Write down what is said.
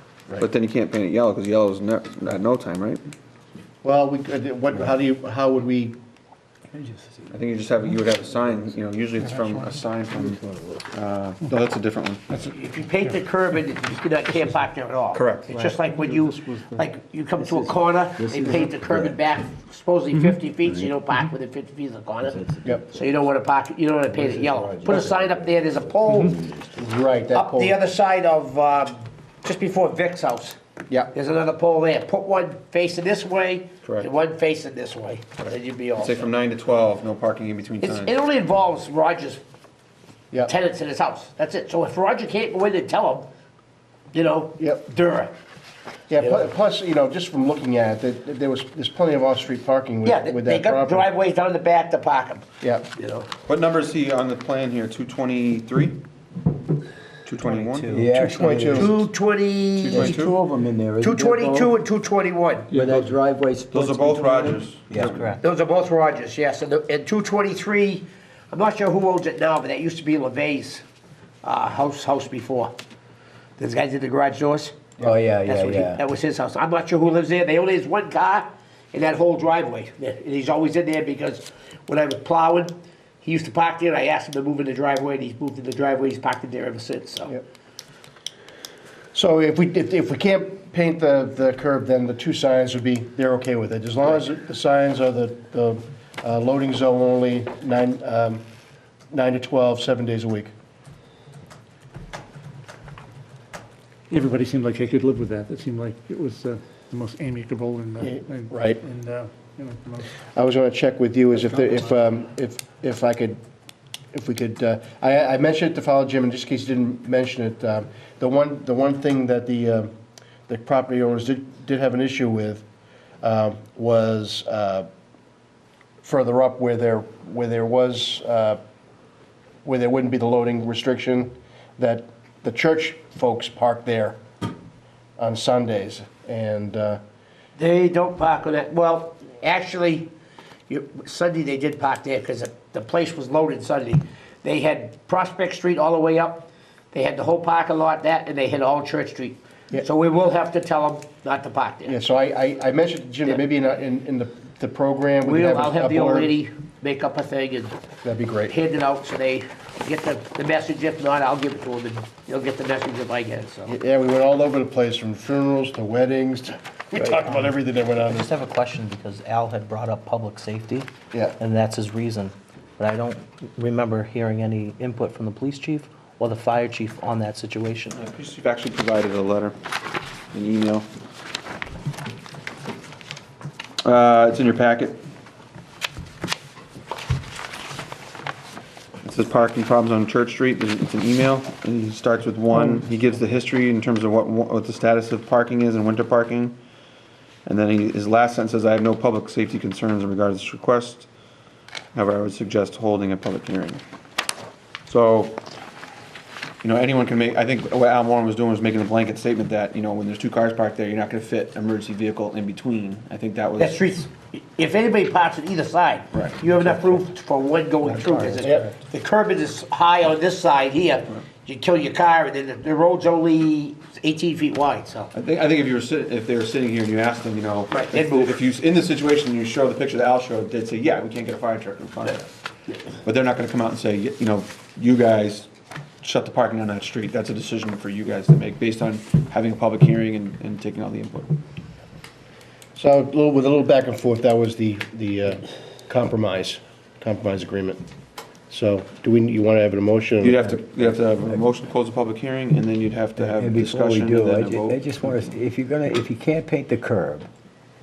but then you can't paint it yellow, because yellow's ne- at no time, right? Well, we could, what, how do you, how would we, I think you just have, you would have a sign, you know, usually it's from, a sign from, uh, no, that's a different one. If you paint the curb, it, you cannot- can't park there at all. Correct. It's just like when you, like, you come to a corner, they paint the curb and back supposedly 50 feet, so you don't park within 50 feet of the corner. Yep. So you don't want to park, you don't want to paint it yellow. Put a sign up there, there's a pole right, that up pole? Uh, the other side of, um, just before Vic's house. Yep. There's another pole there. Put one facing this way Correct. and one facing this way, then you'd be all Say set. from nine to twelve, no parking in between It's- It times. only involves Roger's Yep. tenants in his house. That's it. So if Roger can't go in and tell him, you know, Yep. Dura. Yeah, pl- plus, you know, just from looking at it, that there was, there's plenty of off-street parking Yeah, with, they- with they that got property. driveways down the back to park them, Yeah, you know. What number is he on the plan here, two twenty-three? Two twenty-one? Yeah, two twenty-two, Two twenty, There's two of them in two there. isn't there, Bo? twenty-two and two twenty-one. Where that driveway splits. Those are both between them? Rogers. Yeah, correct. Those are both Rogers, yes, and, the- and two twenty-three, I'm not sure who owns it now, but that used to be LeVay's, uh, house, house before. Those guys did the garage doors? Oh, yeah, That's yeah, what he, yeah. that was his house. I'm not sure who lives there. They only has one car in that whole driveway. And he's always in there because when I was plowing, he used to park there. I asked him to move in the driveway and he's moved in the driveway. He's parked in there ever since, so. Yep. So if we, if, if we can't paint the, the curb, then the two signs would be, they're okay with it. As long as the signs are the, the uh, loading zone only, nine, um, nine to 12, seven days a week. Everybody seemed like they could live with that. It seemed like it was uh, the most amicable and, uh, Yeah, and- right. And, uh, you know, the most- I was gonna check with you is if, there- if, um, if, if I could, if we could, uh, I, I mentioned it to follow Jim, in just in case you didn't mention it, um, the one, the one thing that the, um, the property owners did, did have an issue with, um, was, uh, further up where there, where there was, uh, where there wouldn't be the loading restriction, that the church folks park there on Sundays, and, uh, They don't park on that. Well, actually, you- Sunday they did park there because the place was loaded Sunday. They had Prospect Street all the way up. They had the whole parking lot, that, and they had all Church Street. Yeah. So we will have to tell them not to park there. Yeah, so I, I, I mentioned to Jim that maybe in, a- in, in the, the program. we could We'll, a- I'll a have the old board. lady make up a thing and That'd be great. hand it out so they get the, the message. If not, I'll give it to them and they'll get the message if I get it, so. Yeah, we went all over the place, from funerals to weddings, to, um, we talked about everything that went I on. just have a question because Al had brought up public safety. Yeah. And that's his reason. But I don't remember hearing any input from the police chief or the fire chief on that situation. You've actually provided a letter, an email. Uh, it's in your packet. It says parking problems on Church Street, There's- it's an email, and he starts with one, he gives the history in terms of what, what the status of parking is and winter parking. And then he, his last sentence says, I have no public safety concerns in regards to this request. However, I would suggest holding a public hearing. So, you know, anyone can make, I think what Al Warren was doing was making the blanket statement that, you know, when there's two cars parked there, you're not gonna fit emergency vehicle in between. I think that was. That street's, if anybody parks on either side, Right. you have enough room for one going through. 'cause it's- Yep. The curb is high on this side here. You kill your car and then the- the road's only eighteen feet wide, so. I think, I think if you were sitting, if they were sitting here and you asked them, you know, Right, if they'd move. if you, in the situation, you show the picture that Al showed, they'd say, yeah, we can't get a fire truck in front of us. But they're not gonna come out and say, y- you know, you guys shut the parking on that street. That's a decision for you guys to make based on having a public hearing and, and taking all the input. So a little, with a little back and forth, that was the, the uh, compromise, compromise agreement. So do we, you want to have an motion? You'd have to, you'd have to have a motion to close the public hearing and then you'd have to have a And before we discussion and do, then I a ju- vote. I just want to, if you're gonna, if you can't paint the curb,